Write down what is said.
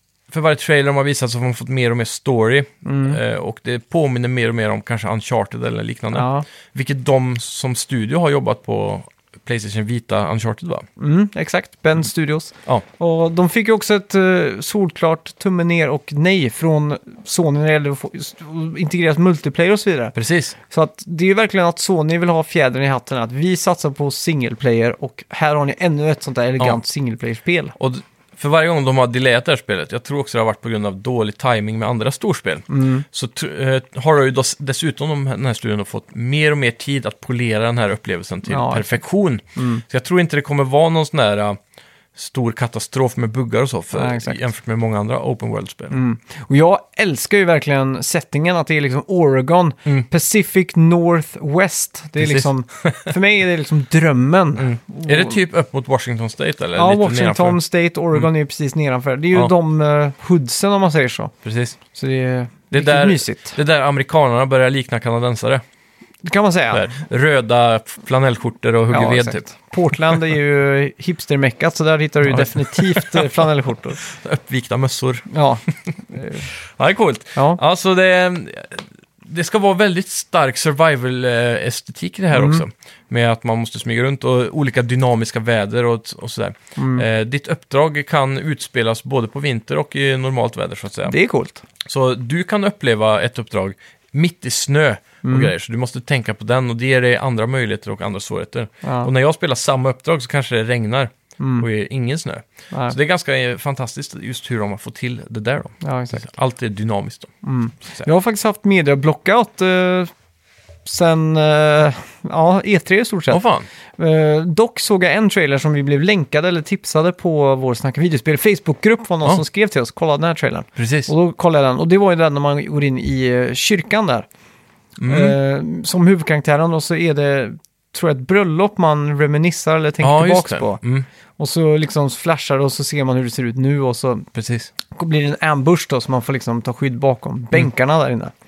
för varje trailer de har visat så har man fått mer och mer story. Mm. Eh, och det påminner mer och mer om kanske Uncharted eller liknande. Ja. Vilket de som studio har jobbat på Playstation Vita Uncharted va? Mm, exakt. Ben Studios. Ja, Och de fick ju också ett eh, solklart tumme ner och nej från Sony när det gällde att få- integrerat multiplayer och så vidare. precis. Så att det är ju verkligen att Sony vill ha fjädern i hatten att vi satsar på single player och här har ni ännu ett sånt där elegant single player-spel. Och d- för varje gång de har delayat det här spelet, jag tror också det har varit på grund av dålig timing med andra storspel, Mm. så tr- eh, har ju dos- dessutom de- den här studion fått mer och mer tid att polera den här upplevelsen till Ja. Mm. perfektion. Så jag tror inte det kommer vara någon sån här eh, stor katastrof med buggar och så, för, Nej, exakt. Mm. jämfört med många andra open world-spel. Och jag älskar ju verkligen settingen att det är liksom Oregon, Pacific Northwest. Det är Mm. Precis. liksom, för mig är det liksom drömmen. Och- Är det typ upp mot Washington State eller? Ja, lite Washington nedanför? Mm. State, Oregon är ju precis nedanför. Det är ju Ja. de uh, hoodsen om man säger så. Precis. Så det är, Det är, riktigt där, mysigt. det är där amerikanerna börjar likna kanadensare. Det kan man säga. Där. Röda flanellskjortor och hugger Ja, ved exakt. typ. Portland är ju hipstermeckat så där hittar du ju Ja. definitivt eh, flanellskjortor. Uppvikta mössor. Ja, Ja, det är coolt. ja. Alltså det, det ska vara väldigt stark survival-estetik i det här Mm. också. Med att man måste smyga runt och olika dynamiska väder och, och sådär. Mm. Eh, ditt uppdrag kan utspelas både på vinter och i normalt väder så att säga. det är coolt. Så du kan uppleva ett uppdrag mitt i snö och Mm. grejer. Så du måste tänka på den och det ger dig andra möjligheter och andra svårigheter. Ja. Mm. Och när jag spelar samma uppdrag så kanske det regnar och är ingen snö. Nej. Så det är ganska eh, fantastiskt just hur de har fått till det där då. Ja, exakt. Mm. Allt är dynamiskt då. Så att säga. Jag har faktiskt haft media blockout eh, sen eh, ja, E3 i stort Åh sett. fan. Eh, dock såg jag en trailer som vi blev länkade eller tipsade på vår Snacka videospel Facebookgrupp var någon Ja. som skrev till oss, kolla den här trailern. Precis. Och då kollade jag den och det var ju den när man går in i eh, kyrkan där. Mm. Eh, som huvudkaraktären och så är det, tror jag, ett bröllop man reminissar eller tänker tillbaka på. Mm, Och så liksom flashar det och så ser man hur det ser ut nu och så precis. blir det en ambush då så man får liksom ta skydd bakom Mm. bänkarna där inne.